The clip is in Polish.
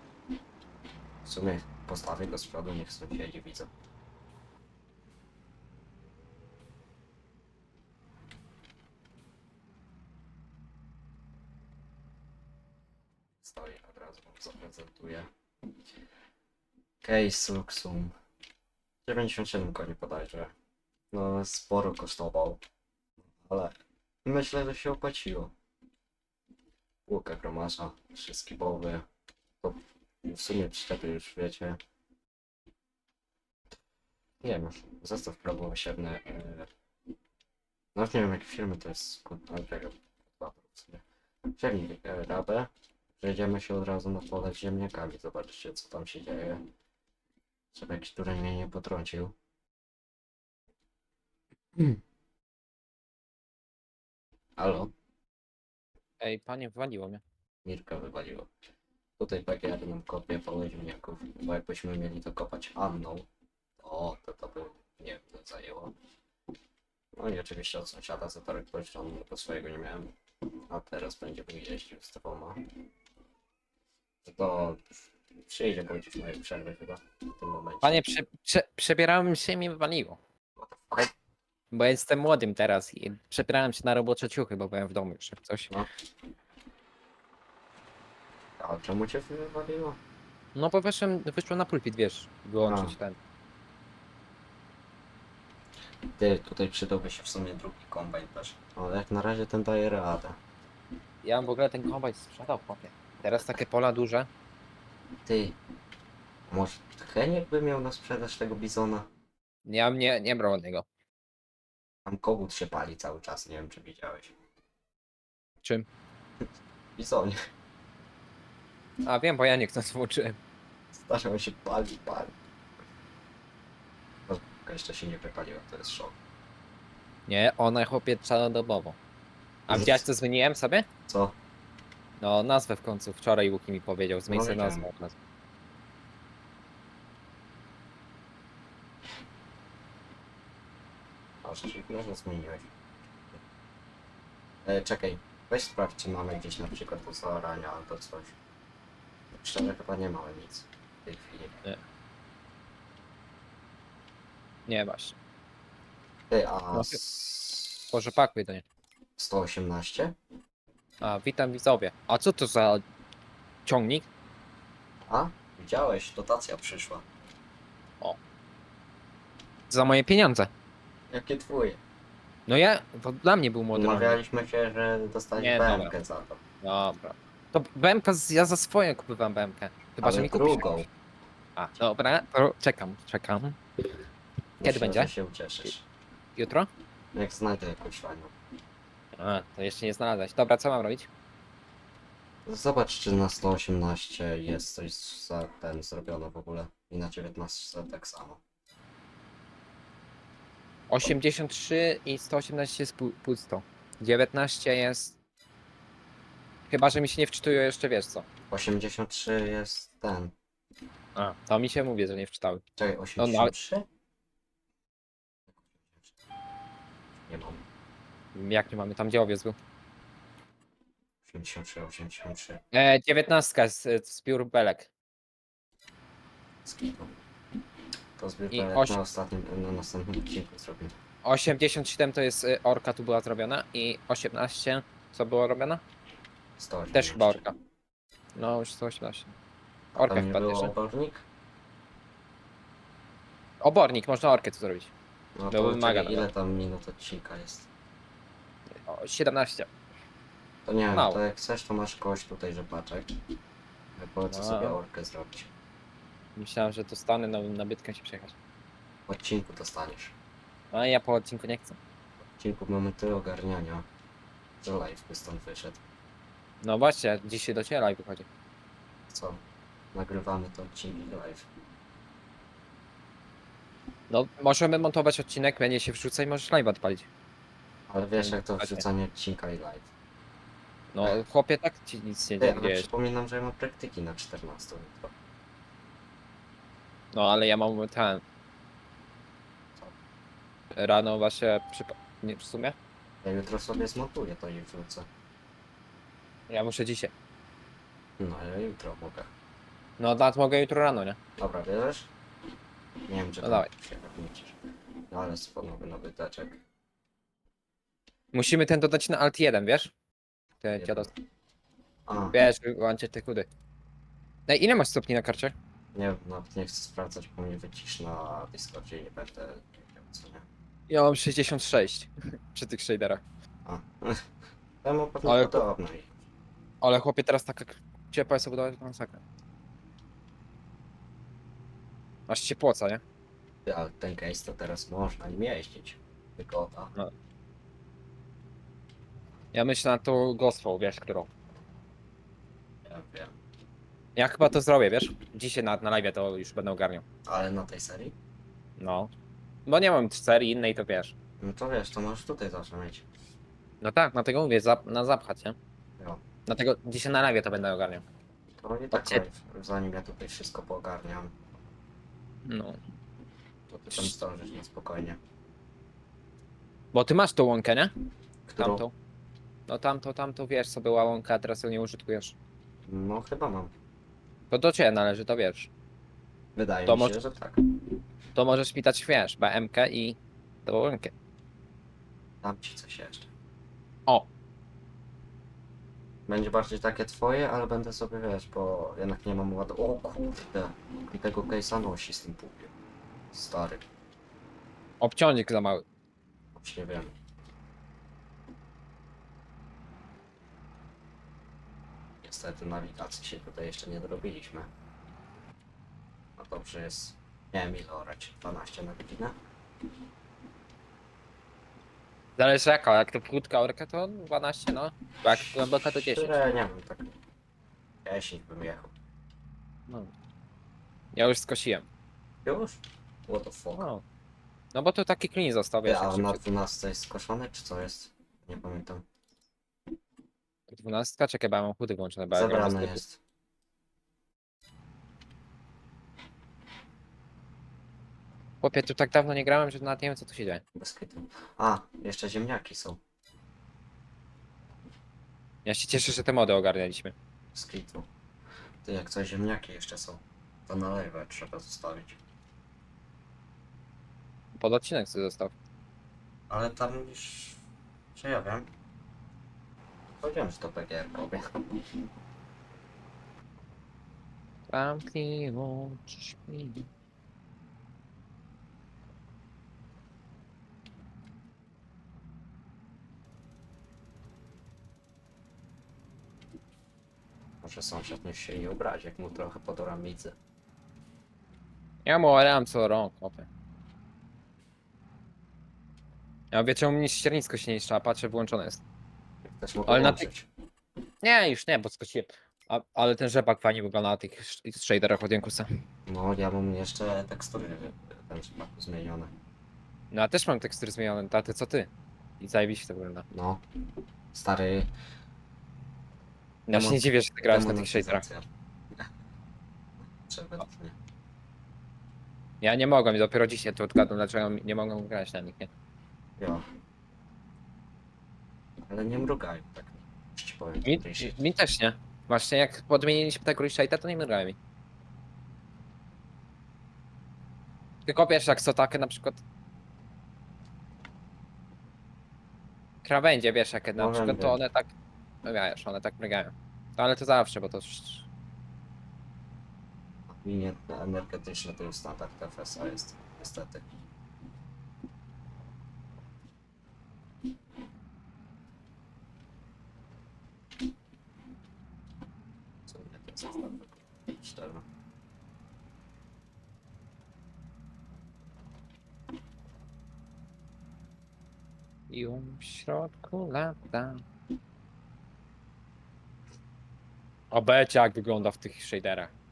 W sumie postawię go z przodu, niech sąsiedzi widzą. Stoi, od razu zaprezentuję. Case Luxum. 97 koni bodajże. No, sporo kosztował. Ale myślę, że się opłaciło. Łuka gromasza, wszystkie bowy. To w sumie przyczepy już wiecie. Nie wiem, zestaw probowosiewny. Yy... No już nie wiem jakie firmy to jest. Ale sumie. Siewnik yy, rabę. Przejdziemy się od razu na pole z ziemniakami. Zobaczcie co tam się dzieje. Jakiś dureń mnie nie potrącił. Halo? Ej, panie, wywaliło mnie. Mirka wywaliło. Tutaj PGR nam kopie po ziemniaków, bo jakbyśmy mieli to kopać Anną, o, to to by, nie wiem, to zajęło. No i oczywiście od sąsiada zatorek pożyczony, bo swojego nie miałem. A teraz będzie mi jeździł z dwoma. To przyjdzie gdzieś mojej przerwy chyba w tym momencie. Panie, prze, prze, przebierałem się i mnie wywaliło. Bo jestem młodym teraz i przebierałem się na robocze ciuchy, bo byłem w domu już jak coś. A czemu cię wywaliło? No bo wyszłem, wyszłem na pulpit, wiesz, wyłączyć A. ten. Ty, tutaj przydałby się w sumie drugi kombajn też. Ale jak na razie ten daje radę. Ja bym w ogóle ten kombajn sprzedał, chłopie. Teraz takie pola duże. Ty, może Heniek by miał na sprzedaż tego bizona? Ja nie, nie brał od niego. Tam kogut się pali cały czas, nie wiem czy widziałeś. Czym? Bizonie. A wiem, bo ja nie chcę włączyłem. Zdarza się pali, pali. No, jeszcze się nie wypaliła, to jest szok. Nie, ona chłopie całodobowo. A widziałeś co zmieniłem sobie? Co? No nazwę w końcu. Wczoraj Łuki mi powiedział, zmień sobie wiedziałem. nazwę. Aż ci może zmieniłeś. E, czekaj, weź sprawdź czy mamy gdzieś na przykład do zaorania albo coś. Szczerze chyba nie mamy nic w tej chwili. Nie masz. Ty, a No, s- do niej. 118? A, witam widzowie. A co to za ciągnik? A? Widziałeś, dotacja przyszła. Za moje pieniądze. Jakie twoje? No ja, to dla mnie był młody. Umawialiśmy się, że dostaniesz Nie, BMK dobra. za to. Dobra. To BMK, z- ja za swoje kupywam BMK. Chyba, że Ale mi kupisz. drugą. A, dobra, to czekam, czekam. Myślę, będzie? Że się ucieszysz. Jutro? Jak znajdę jakąś fajną. A, to jeszcze nie znalazłeś. Dobra, co mam robić? Zobacz, czy na 118 jest coś za ten zrobione w ogóle. I na 19 tak samo. 83 i 118 jest pu- pusto. 19 jest... Chyba, że mi się nie wczytuje jeszcze, wiesz co. 83 jest ten. A, to mi się mówi, że nie wczytały. Czekaj, no, 83? Nie mam. Jak nie mamy, tam gdzie owiec był. 83, 83. E, 19 jest e, zbiór belek. Skipu. To I pelet oś- na ostatnim, na następnym odcinku zrobię. 87 to jest e, orka tu była zrobiona i 18 co było robione? 118. Też chyba orka. No już 118. A Orka tam nie chyba było bierze. obornik? Obornik, można orkę tu zrobić. No To to wymaga czekaj, ile tam minut odcinka jest? O, 17. To nie wiem, Mało. to jak chcesz, to masz kogoś tutaj, że paczek. Ja polecę A. sobie orkę zrobić. Myślałem, że to stanę na nabytkę się przejechać. W odcinku dostaniesz. A ja po odcinku nie chcę. W odcinku mamy tyle ogarniania, że live by stąd wyszedł. No właśnie, dzisiaj do ciebie live wychodzi. Co? Nagrywamy to odcinki live. No, możemy montować odcinek, będzie się wrzuca i możesz live odpalić. Ale wiesz jak to Dokładnie. wrzucanie odcinka i live. No, chłopie, tak ci nic nie Ty, dzieje. no przypominam, że ja mam praktyki na 14 jutro. No, ale ja mam ten... Rano właśnie, przypa- nie, w sumie? Ja jutro sobie zmontuję to i wrzucę. Ja muszę dzisiaj. No ja jutro mogę. No, nawet mogę jutro rano, nie? Dobra, bierzesz? Nie wiem, czy No tam dawaj. się wrócisz. No ale spokojny nowy teczek. Musimy ten dodać na Alt 1, wiesz? Te Jeden. dziadostwo. A, Wiesz, wyłączyć te kudy. Ej, ile masz stopni na karcie? nie nawet nie chcę sprawdzać, bo mnie wycisz na Discordzie i nie będę wiedział co nie. Ja mam 66 przy tych shaderach. A. Mam pewnie Ale- podobno i Ale chłopie, teraz taka ciepła jest budowa, to masakra. Aż się płoca, nie? Ale ten case to teraz można nim jeździć. Wygoda. Ja myślę na tą gospel, wiesz, którą. Ja wiem. Ja chyba to zrobię, wiesz? Dzisiaj na, na live to już będę ogarniał. Ale na tej serii? No. Bo nie mam serii innej, to wiesz. No to wiesz, to możesz tutaj zawsze mieć. No tak, dlatego mówię, zap, na zapchać, nie? Jo. Dlatego dzisiaj na live to będę ogarniał. To nie tak Chodźcie. live, zanim ja tutaj wszystko poogarniam, No. to ty tam zdążysz na spokojnie. Bo ty masz tą łąkę, nie? Którą? Tamtą. No tamto, tamto wiesz, co była łąka, a teraz ją nie użytkujesz. No chyba mam. To do ciebie należy, to wiesz. Wydaje To mi się, może- że tak. To możesz mi dać, wiesz, BMK i tą łąkę. Dam ci coś jeszcze. O. Będzie bardziej takie twoje, ale będę sobie, wiesz, bo jednak nie mam ładu. O kurde. I tego case'a nosi z tym pupiem. Stary. Obciążnik za mały. Już nie wiem. Niestety nawigacji się tutaj jeszcze nie dorobiliśmy. No dobrze jest. Nie wiem ile orać. 12 na godzinę? Zależy jaka, jak to krótka orka to 12, no. Bo jak głęboka to 10. Tyle, nie wiem, tak 10 bym jechał. No. Ja już skosiłem. Już? What the fuck? No. No bo to taki clean został, wiesz, a jak na szybciej. 12 jest skoszone, czy co jest? Nie pamiętam. 12, czekaj, bo ja mam chudy włączone, bo ja gram jest. Chłopie, tu tak dawno nie grałem, że nawet nie wiem co tu się dzieje. Bez kitu. A, jeszcze ziemniaki są. Ja się cieszę, że te mody ogarnialiśmy. Bez kitu. Ty jak coś ziemniaki jeszcze są. To na live trzeba zostawić. Pod odcinek sobie został. Ale tam już... Czy ja wiem? Powiedziałem, że to PGR robię. Zamknij oczy, śpi. Może sąsiad nie się nie obrazi, jak mu trochę podoram widzę. Ja mu orałem co rok, chłopie. Ja wie czemu mnie ściernisko się nie niszczy, a patrzę, włączone jest. Też mogę Ale na włączyć. Nie, już nie, bo skosiłem. A, ale ten rzepak fajnie wygląda na tych sh- shaderach od Jankusa. No, ja mam jeszcze tekstury ten zmienione. No ja też mam tekstury zmienione, taty co ty? I zajebiście to wygląda. No. Stary... Ja się nie dziwię, że ty grałeś na tych shaderach. demonetyzacja. Nie. Ja nie mogłem, dopiero dzisiaj to odgadłem, dlaczego nie mogłem grać na nich, nie? Jo. Ale nie mrugaj, tak. Ci powiem. Mi, mi też nie. Właśnie jak podmieniliśmy tego reshade'a, to nie mrugałem mi. Tylko wiesz, jak są takie na przykład... Krawędzie, wiesz, jakie na No przykład, to wiem. one tak... No wiesz, one tak mrygają. No, ale to zawsze, bo to... już- Linie energetyczne to już standard FSA jest, niestety. Co mnie ten zestaw Cztery. I um w środku lata. Obecie jak wygląda w tych shaderach.